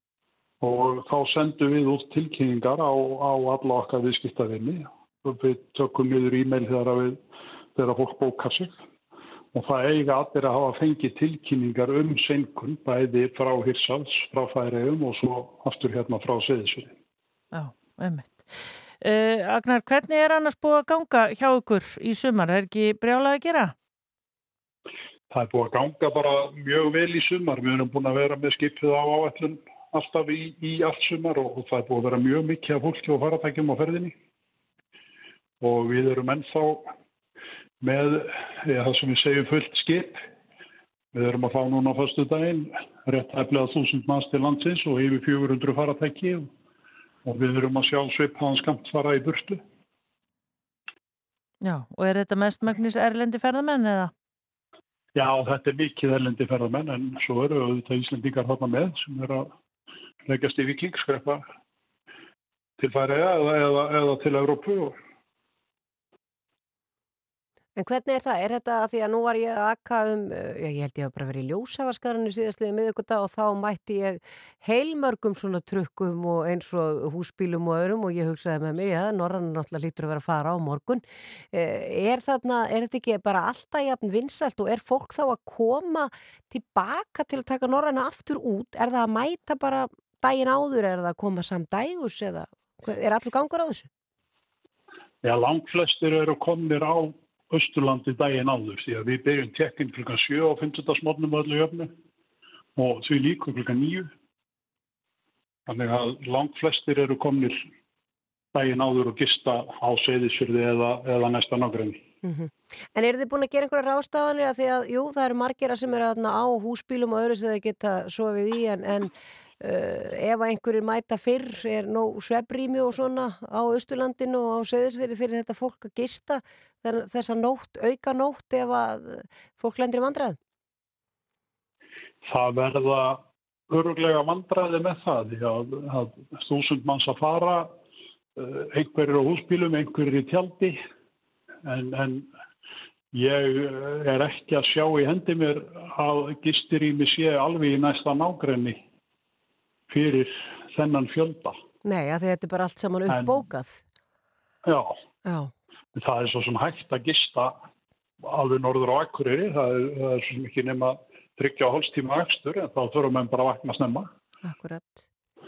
og þá sendum við út tilkynningar á, á alla okkar viðskiptavinni og við tökum niður e-mail þegar, við, þegar fólk bókar sig og það eiga allir að hafa fengið tilkynningar um senkun bæði frá Hirsals, frá Færiðum og svo aftur hérna frá Seðisvið. Já, einmitt. Uh, Agnar, hvernig er annars búið að ganga hjá ykkur í sumar? Er ekki brjálað að gera? Það er búið að ganga bara mjög vel í sumar. Við erum búin að vera með skipið á áætlun alltaf í, í allt sumar og það er búið að vera mjög mikið af fólki og faratækjum á ferðinni. Og við erum ennþá með ja, það sem við segjum fullt skip. Við erum að fá núna á fastu daginn rétt heflega þúsund manns til landsins og yfir 400 faratæki og, og við erum að sjá svipaðan skamt fara í burtu. Já, og er þetta mest magnis erlendi ferðamenn eða? Já, þetta er mikið erlendi ferðamenn en svo eru auðvitað Íslendingar hátna með sem eru að leggjast í vikingskrepa til færiða eða, eða, eða til Európu og En hvernig er það? Er þetta að því að nú var ég að akka um, uh, já, ég held ég að bara verið í ljósafaskarinu síðastliðið miðugudag og þá mætti ég heilmörgum svona trukkum og eins og húsbílum og öðrum og ég hugsaði með mig, já, Norrann náttúrulega lítur að vera að fara á morgun. Eh, Er þarna, er þetta ekki bara alltaf jafn vinsælt og er fólk þá að koma tilbaka til að taka Norranna aftur út? Er það að mæta bara daginn áður, er það að koma samdægus eða er allur gangur á þessu? Já, langflestir eru komnir á Östurlandi daginn áður því að við byrjum tekinn klukkan 7 á 50. smotnum öllu jöfnu og því líka klukkan 9. Þannig að langflestir eru komnir daginn áður og gista á Seyðisfyrði eða, eða næsta nágræni. Mm En eru þið búin að gera einhverja rástafanir að því að, jú, það eru margir sem eru þarna á húsbílum og öðru sem þeir geta sofið í en, en uh, ef einhverjir mæta fyrr er nóg svebrými og svona á Östurlandinu og á Seðisfyrir fyrir þetta fólk að gista þessa nótt, auka nótt ef að fólk lendir í vandræðum? Það verða öruglega vandræði með það því að, að þúsund manns að fara uh, einhverjir á húsbílum, einhverjir í tjaldi en, en ég er ekki að sjá í hendi mér að gistirými sé alveg í næsta nágrenni fyrir þennan fjölda. Nei, að þetta er bara allt saman uppbókað. Já, Já. Það er svo sem hægt að gista alveg norður á Akureyri, það er, það er svo sem ekki nema tryggja á hálfstíma ekstur en þá þurfum við bara að vakna snemma. Akkurat.